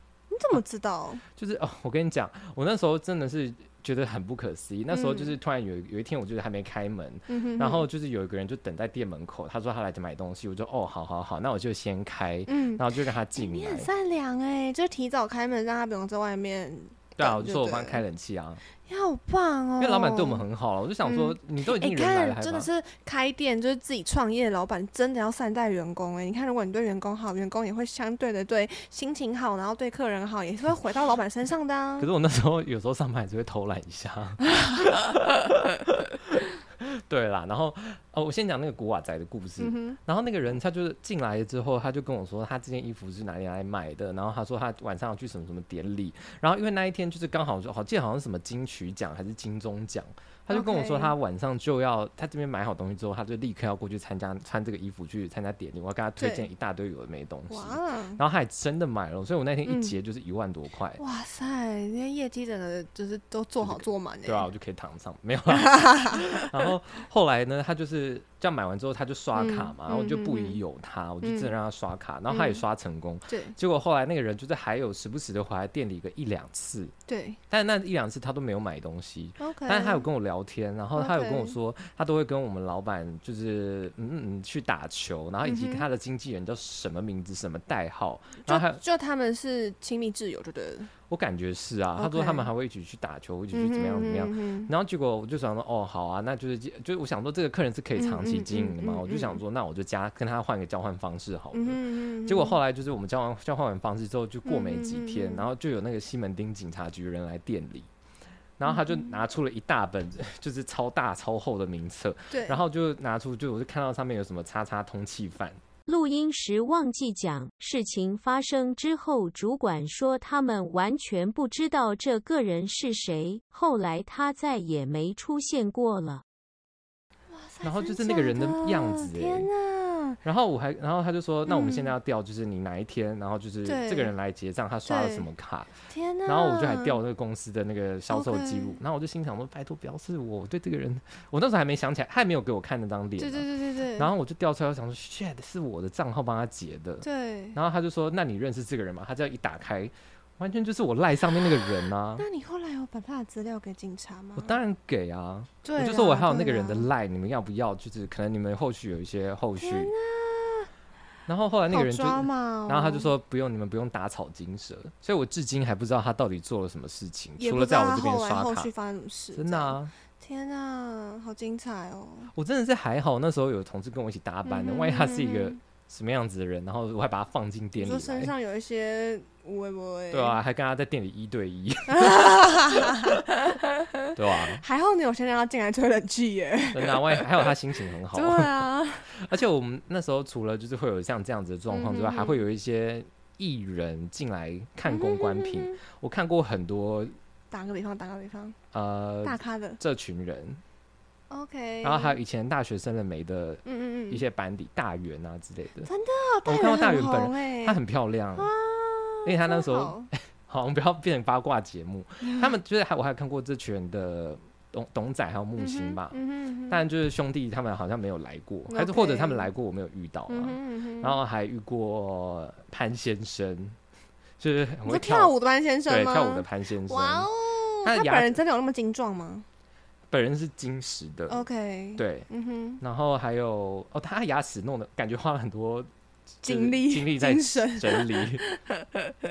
你怎么知道？就是哦，我跟你讲，我那时候真的是觉得很不可思议。那时候嗯就是突然有有一天，我就是还没开门，嗯哼然后就是有一个人就等在店门口，他说他来买东西，我就哦，好好好，那我就先开，嗯，然后就让他进你来很。善良哎、就提早开门，让他不用在外面。对啊，懂我就就说我对帮了他开冷气啊，你好棒哦！因为老板对我们很好了，我就想说你都已哎、经人来了，看还真把的是开店就是自己创业，老板真的要善待员工哎、你看，如果你对员工好，员工也会相对的对心情好，然后对客人好，也是会回到老板身上的、啊可。是我那时候有时候上班还是会偷懒一下。 对啦，然后哦，我先讲那个古瓦仔的故事。嗯哼，然后那个人他就是进来之后，他就跟我说他这件衣服是哪里来买的，然后他说他晚上要去什么什么典礼，然后因为那一天就是刚好就好记得好像是什么金曲奖还是金钟奖，他就跟我说 OK 他晚上就要他这边买好东西之后，他就立刻要过去参加穿这个衣服去参加典礼，我要跟他推对荐一大堆有的没的东西。哇哦然后他还真的买了，所以我那天一嗯结就是一万多块。哇塞，那些业绩真的就是都做好做满哎、对啊，我就可以躺上，没有 啦。 然后后来呢，他就是这样买完之后，他就刷卡嘛，嗯然后我就不嗯嗯疑嗯有他，我就真的让他刷卡，然后他也刷成功。哎对结果后来那个人就是还有时不时的回来店里个一两次，对但那一两次他都没有买东西。 ，OK。但是他有跟我聊天，然后他有跟我嗯 OK 说，他都会跟我们老板就是嗯嗯嗯去打球，然后以及嗯哼他的经纪人叫什么名字、什么代号，然后还有就就他们是亲密挚友就对了，我感觉是啊，他说 OK 他们还会一起去打球，一起去怎么样怎么样嗯。哼嗯哼然后结果我就想说，哦，好啊，那就是就是我想说这个客人是可以长期经营的嘛，嗯嗯嗯嗯我就想说，那我就加跟他换个交换方式好了。嗯哼嗯结果哼后来就是我们交换交换完方式之后，就过没几天，嗯嗯嗯嗯然后就有那个西门町警察局的人来店里，然后他嗯就拿出了一大本 就是超大超厚的名册，对，然后就拿出就我就看到上面有什么叉叉通缉犯，录音时忘记讲，事情发生之后，主管说他们完全不知道这个人是谁，后来他再也没出现过了。哇塞然后真就是那个人的假的样子欸天哪！然后我还然后他就说，那我们现在嗯要调就是你哪一天，然后就是对这个人来结账，他刷了对什么卡，天呐！然后我就还调那个公司的那个销售记录嗯 OK，然后我就心想说，拜托不要是我，我对这个人，我那时候还没想起来，他还没有给我看那张脸对对啊，对对对，然后后我就调出来，我想说，shit，是我的账号帮他截的，对，然后他就说，那你认识这个人吗？他这样一打开，完全就是我赖上面那个人啊，那你后来有把他的资料给警察吗？我当然给啊，对啦，我就说我还有那个对啊人的啦赖，你们要不要？就是可能你们后续有一些后续天，然后后来那个人就。好抓哦嘛，然后他就，说不用，你们不用打草惊蛇，所以我至今还不知道他到底做了什么事情，也除不了知在道我他这边后来刷后卡续，发生什么事，真的、这样，啊。天哪，好精彩哦！我真的是还好，那时候有同事跟我一起搭班的，嗯哼万一他是一个嗯什么样子的人，然后我还把它放进你店里说身来，上有一些微微，对啊，还跟他在店里一对 一，对啊，还好你有先让他进来吹冷气耶。真的啊、万一还有他心情很好 对，啊， 而且我们那时候除了就是会有像这样子的状况之外，嗯哼哼还会有一些艺人进来看公关品，嗯我看过很多打个比方，打个比方，呃大咖的这群人， OK。然后还有以前大学生的美的嗯嗯嗯，一些班底，大圆啊之类的，哦我看到大圆圆本人人哎她很漂亮，啊因为她那时候好像不要变成八卦节目，他们就是还我还看过这群的董董仔还有木星吧，嗯但就是兄弟他们好像没有来过，还是 OK 或者他们来过我没有遇到嗯啊，哼嗯哼然后还遇过潘先生，就是很会你说跳舞舞的班先生对吗？跳舞的潘先生，哇哦，他 他的牙本人真的有那么精壮吗本人是金石的， ？OK，，对，嗯哼，然后还有哦，他牙齿弄的感觉花了很多就是精力精力在精神整 理。